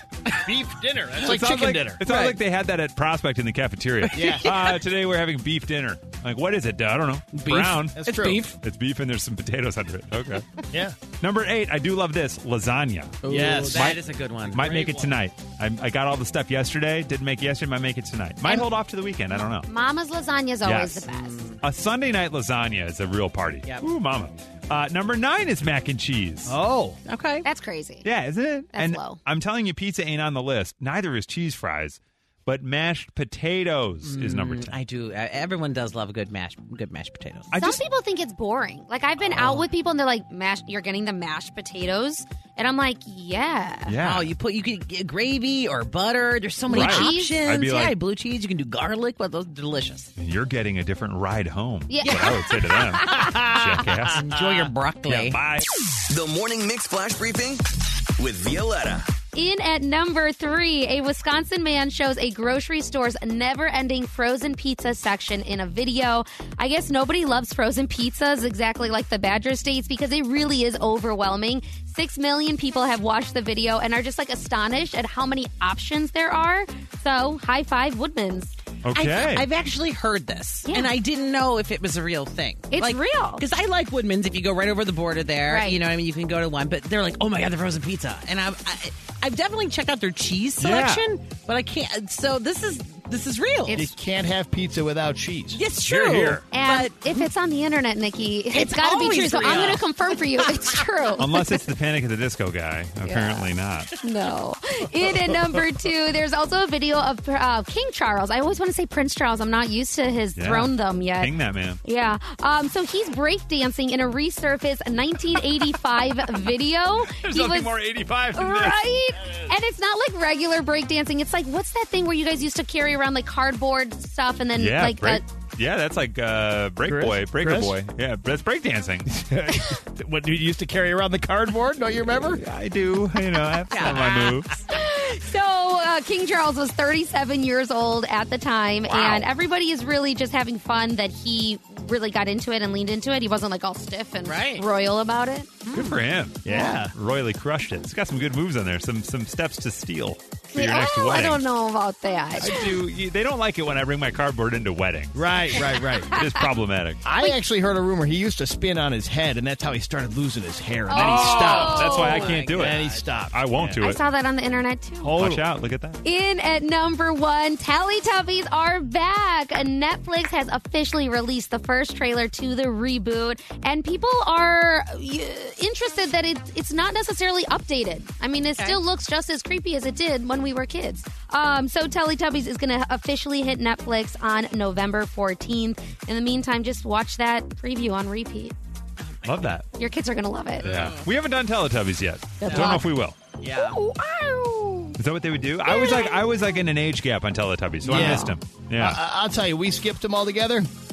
Beef dinner. That's It like sounds chicken dinner. It sounds like they had that at Prospect in the cafeteria. Yeah. Uh, today we're having beef dinner. Like, what is it? I don't know. Beef. Brown. That's It's true. beef. It's beef, and there's some potatoes under it. Okay. Yeah. Number eight, I do love this lasagna. Ooh, Yes. that Might- is a good one. Might make it tonight. I, I got all the stuff yesterday. Didn't make it yesterday. Might make it tonight. Might hold off to the weekend. I don't know. Mama's lasagna is always Yes. the best. A Sunday night lasagna is a real party. Yep. Ooh, mama. Uh, number nine is mac and cheese. Oh. Mm. Okay. That's crazy. Yeah, isn't it? That's and low. I'm telling you, pizza ain't on the list. Neither is cheese fries, but mashed potatoes is number Mm, ten. I do. Uh, everyone does love a good mashed good mashed potatoes. I Some just- Oh. people think it's boring. Like I've been out with people and they're like, "Mash, you're getting the mashed potatoes," and I'm like, "Yeah." yeah. Oh, you put you could get gravy or butter. There's so many Right. options. I'd be yeah, like- blue cheese. You can do garlic, but those are delicious. And you're getting a different ride home. Yeah. is What I would say to them. Jackass. Enjoy your broccoli. Yeah, bye. The Morning Mix Flash Briefing with Violetta. In at number three, a Wisconsin man shows a grocery store's never ending frozen pizza section in a video. I guess nobody loves frozen pizzas exactly like the Badger States because it really is overwhelming. Six million people have watched the video and are just like astonished at how many options there are. So, high five, Woodman's. Okay. I've, I've actually heard this, Yeah. and I didn't know if it was a real thing. It's real. because I like Woodman's. If you go right over the border there, Right. you know, what I mean, you can go to one, but they're like, oh my god, the frozen pizza, and I've I, I've definitely checked out their cheese Yeah. selection, but I can't. So this is this is real. You can't have pizza without cheese. It's Here, true. here. And But if it's on the internet, Nikki, it's It's got to be always true. So I'm real. going to confirm for you it's true. Unless it's the Panic at the Disco guy. Apparently not. No. In at number two, there's also a video of uh, King Charles. I always want to say Prince Charles. I'm not used to his Yeah. throne them yet. King that man. Um, Yeah. Um, so he's breakdancing in a resurfaced 1985 video. There's He nothing was- more 85 than this. Right? And it's not like regular breakdancing. It's like, what's that thing where you guys used to carry around like cardboard stuff and then Yeah, like. break, uh, yeah, that's like uh, break Chris? boy, breaker Chris? boy. Yeah, that's breakdancing. what you used to carry around the cardboard? Don't you remember? I do, you know, I have some of my moves. So uh, King Charles was 37 years old at the time, and everybody is really just having fun that he really got into it and leaned into it. He wasn't like all stiff and Right. royal about it. Good for him. Yeah. royally crushed it. It's got some good moves on there. Some some steps to steal for your next oh, I wedding. don't know about that. I do. you- They don't like it when I bring my cardboard into wedding. Right, right, right. It is problematic. I actually heard a rumor he used to spin on his head, and that's how he started losing his hair. And then he stopped. That's why I Oh can't do And he it. stopped. I won't do I it. saw that on the internet too. Watch out! Look at that. In at number one, Teletubbies are back. Netflix has officially released the first trailer to the reboot, and people are uh, interested that it, it's not necessarily updated. I mean, it still looks just as creepy as it did when we were kids. Um, so, Teletubbies is going to officially hit Netflix on November 14th. In the meantime, just watch that preview on repeat. Love that. Your kids are going to love it. Yeah. We haven't done Teletubbies yet. I don't know luck. if we will. Yeah. Ooh, ow. Is that what they would do? I was like, I was like in an age gap on Teletubbies, so I Yeah. missed them. Yeah. I- I'll tell you, we skipped them all together.